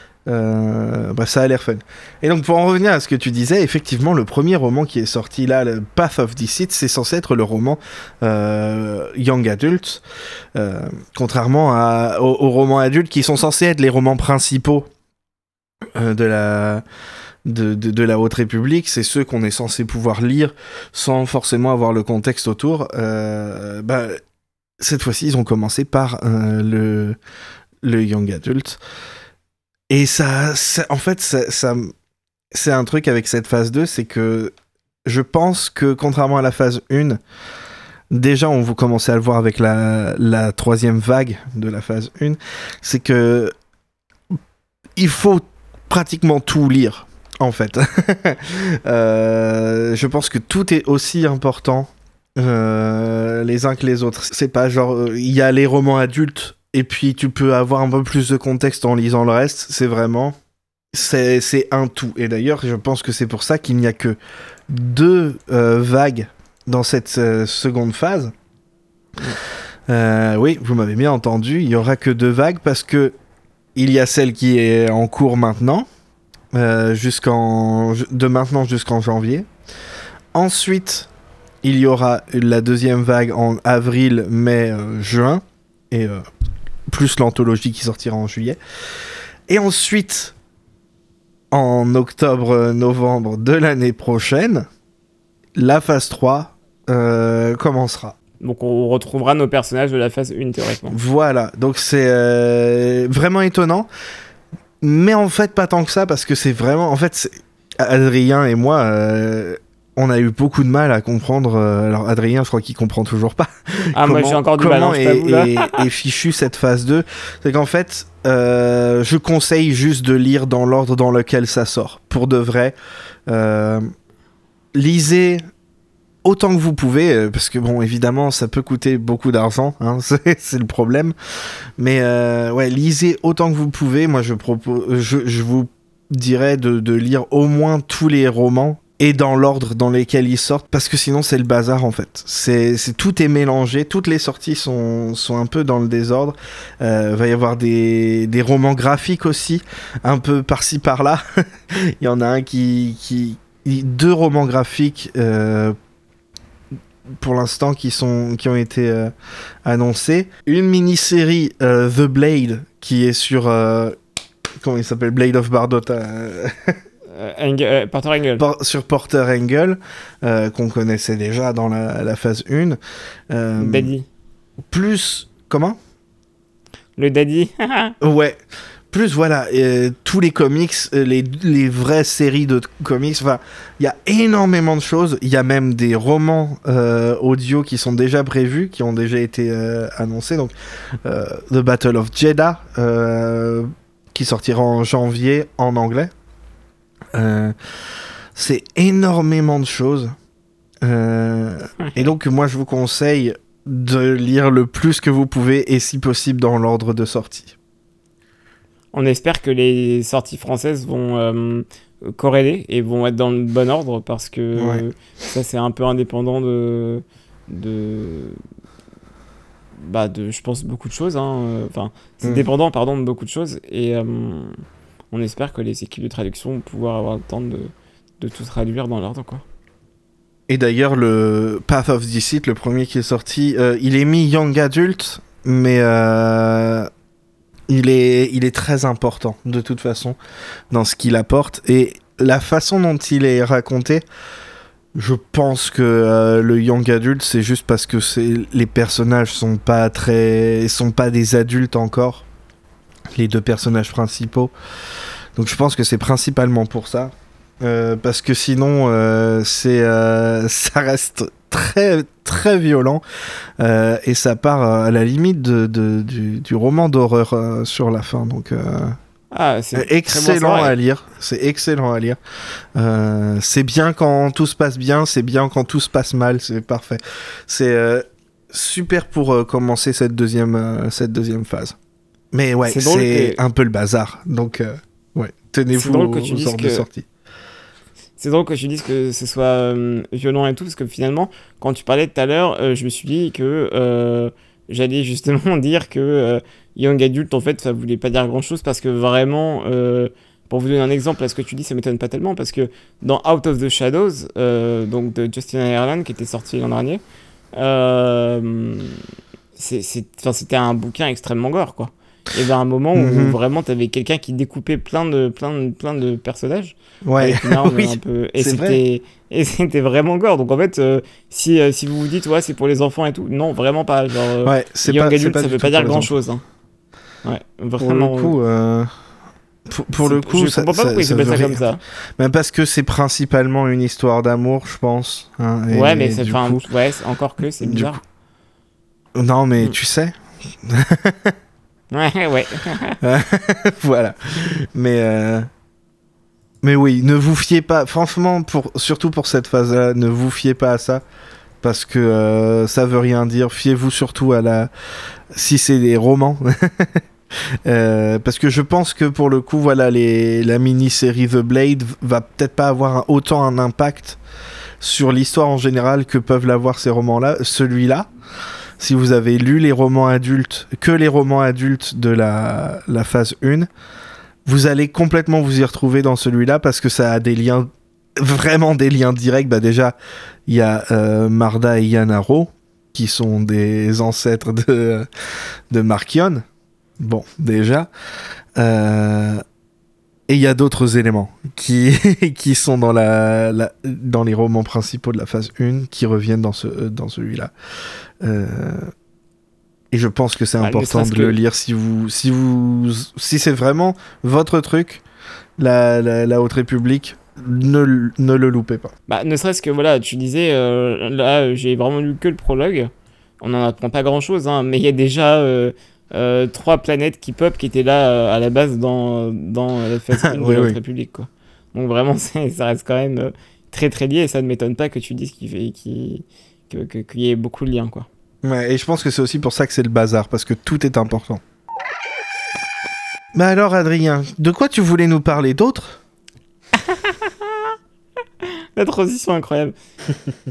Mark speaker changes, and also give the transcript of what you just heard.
Speaker 1: Euh, bref, ça a l'air fun. Et donc, pour en revenir à ce que tu disais, effectivement, le premier roman qui est sorti là, le Path of Deceit, c'est censé être le roman euh, Young Adult, euh, contrairement aux, romans adultes qui sont censés être les romans principaux euh, de la. De, de, la Haute République, c'est ceux qu'on est censé pouvoir lire sans forcément avoir le contexte autour. Bah, cette fois-ci, ils ont commencé par euh, le, Young Adult. Et ça, en fait, ça, c'est un truc avec cette phase 2, c'est que je pense que contrairement à la phase 1, déjà on vous commencez à le voir avec la, la troisième vague de la phase 1, c'est que il faut pratiquement tout lire, en fait. Euh, je pense que tout est aussi important euh, les uns que les autres. C'est pas genre, euh, il y a les romans adultes et puis tu peux avoir un peu plus de contexte en lisant le reste. C'est vraiment, c'est un tout. Et d'ailleurs, je pense que c'est pour ça qu'il n'y a que deux euh, vagues dans cette seconde phase. Oui, vous m'avez bien entendu. Il y aura que deux vagues parce que il y a celle qui est en cours maintenant, jusqu'en de maintenant jusqu'en janvier. Ensuite, il y aura la deuxième vague en avril, mai, euh, juin. Et euh, plus l'anthologie qui sortira en juillet. Et ensuite, en octobre-novembre de l'année prochaine, la phase 3 euh, commencera.
Speaker 2: Donc on retrouvera nos personnages de la phase 1 théoriquement.
Speaker 1: Voilà, donc c'est vraiment étonnant. Mais en fait, pas tant que ça, parce que c'est vraiment. En fait, Adrien et moi, on a eu beaucoup de mal à comprendre. alors, Adrien, je crois qu'il comprend toujours pas.
Speaker 2: Ah, moi j'ai encore du
Speaker 1: mal. Comment
Speaker 2: hein,
Speaker 1: est, fichu cette phase 2 C'est qu'en fait, je conseille juste de lire dans l'ordre dans lequel ça sort. Pour de vrai. lisez autant que vous pouvez, euh, parce que bon, évidemment, ça peut coûter beaucoup d'argent, hein, c'est le problème. Mais euh, ouais, lisez autant que vous pouvez. Moi, je propose, je, vous dirais de, lire au moins tous les romans et dans l'ordre dans lesquels ils sortent, parce que sinon c'est le bazar en fait. C'est tout est mélangé, toutes les sorties sont, sont un peu dans le désordre. Euh, va y avoir des, des romans graphiques aussi, un peu par-ci par-là. Il y en a un qui, qui deux romans graphiques pour l'instant qui sont qui ont été euh, annoncés. Une mini-série euh, The Blade qui est sur euh, comment il s'appelle? Blade of Bardota.
Speaker 2: Porter Engel.
Speaker 1: sur Porter Engel, qu'on connaissait déjà dans la, la phase 1.
Speaker 2: Daddy.
Speaker 1: Plus. Comment?
Speaker 2: Le Daddy.
Speaker 1: ouais plus voilà euh, tous les comics euh, les, les, vraies séries de comics enfin il y a énormément de choses il y a même des romans euh, audio qui sont déjà prévus qui ont déjà été annoncés donc The Battle of Jeddah qui sortira en janvier en anglais c'est énormément de choses et donc moi je vous conseille de lire le plus que vous pouvez et si possible dans l'ordre de sortie
Speaker 2: on espère que les sorties françaises vont euh, corréler et vont être dans le bon ordre parce que ça c'est un peu indépendant de de bah de je pense beaucoup de choses hein. enfin c'est mm. dépendant pardon de beaucoup de choses et euh, on espère que les équipes de traduction vont pouvoir avoir le temps de, de tout traduire dans l'ordre quoi
Speaker 1: et d'ailleurs le Path of Deceit le premier qui est sorti euh, il est mis young adult mais il est, il est très important de toute façon dans ce qu'il apporte et la façon dont il est raconté. Je pense que euh, le young adult c'est juste parce que les personnages sont pas très sont pas des adultes encore les deux personnages principaux. Donc je pense que c'est principalement pour ça. Euh, parce que sinon, euh, c'est, ça reste très très violent. Euh, et ça part euh, à la limite de, du, roman d'horreur euh, sur la fin. Donc
Speaker 2: ah, c'est
Speaker 1: excellent à lire. C'est excellent à lire. C'est bien quand tout se passe bien c'est bien quand tout se passe mal c'est parfait. C'est super pour commencer cette deuxième cette deuxième phase mais ouais c'est un peu le bazar donc ouais tenez-vous aux ordres de sortie
Speaker 2: c'est drôle que tu dises que ce soit euh, violent et tout, parce que finalement, quand tu parlais tout à l'heure, euh, je me suis dit que euh, j'allais justement dire que Young Adult, en fait, ça voulait pas dire grand chose, parce que vraiment, pour vous donner un exemple, à ce que tu dis, ça m'étonne pas tellement, parce que dans Out of the Shadows, donc de Justin Ireland, qui était sorti l'an dernier, c'était un bouquin extrêmement gore, quoi. Il y avait un moment où mhm. vraiment tu avais quelqu'un qui découpait plein de, plein de, plein de personnages.
Speaker 1: Ouais.
Speaker 2: oui. un peu... Et c'était vraiment gore. Donc en fait, euh, si, euh, si vous vous dites ouais c'est pour les enfants et tout, non vraiment pas. Genre, euh,
Speaker 1: ouais, c'est pas,
Speaker 2: adulte, pas ça veut pas dire grand chose. Hein. Ouais, vraiment.
Speaker 1: Pour le coup. Pour, le coup,
Speaker 2: je comprends pas pourquoi ils appellent ça comme ça.
Speaker 1: Mais parce que c'est principalement une histoire d'amour, je pense. Hein,
Speaker 2: ouais, mais c'est ouais, encore que c'est bizarre.
Speaker 1: Non, mais mm. tu sais.
Speaker 2: Ouais, ouais.
Speaker 1: voilà. Mais, euh, mais oui, ne vous fiez pas, franchement, pour, surtout pour cette phase-là, ne vous fiez pas à ça. Parce que euh, ça veut rien dire. Fiez-vous surtout à la. Si c'est des romans. Euh, parce que je pense que pour le coup, voilà, les, la mini-série The Blade va peut-être pas avoir autant un impact sur l'histoire en général que peuvent l'avoir ces romans-là, celui-là si vous avez lu les romans adultes, que les romans adultes de la, phase 1, vous allez complètement vous y retrouver dans celui-là parce que ça a des liens, vraiment des liens directs. Bah déjà, il y a euh, Marda et Yanaro qui sont des ancêtres de, de Markion. Bon, déjà. Euh, et il y a d'autres éléments qui, qui sont dans, la, dans les romans principaux de la phase 1 qui reviennent dans, ce, dans celui-là. Euh, et je pense que c'est important de le lire si vous si vous si c'est vraiment votre truc, la, la, Haute République. Ne, ne, le loupez pas.
Speaker 2: Bah, ne serait-ce que voilà, tu disais euh, là, j'ai vraiment lu que le prologue. On n'en apprend pas grand-chose, hein, mais il y a déjà euh, trois planètes qui pop qui étaient là euh, à la base dans, dans la phase de la République. Quoi. Donc vraiment, ça reste quand même euh, très très lié et ça ne m'étonne pas que tu dises qu'il qu qu'il y ait beaucoup de liens. Quoi.
Speaker 1: Ouais, et je pense que c'est aussi pour ça que c'est le bazar, parce que tout est important. Mais alors Adrien, de quoi tu voulais nous parler d'autre?
Speaker 2: La transition incroyable.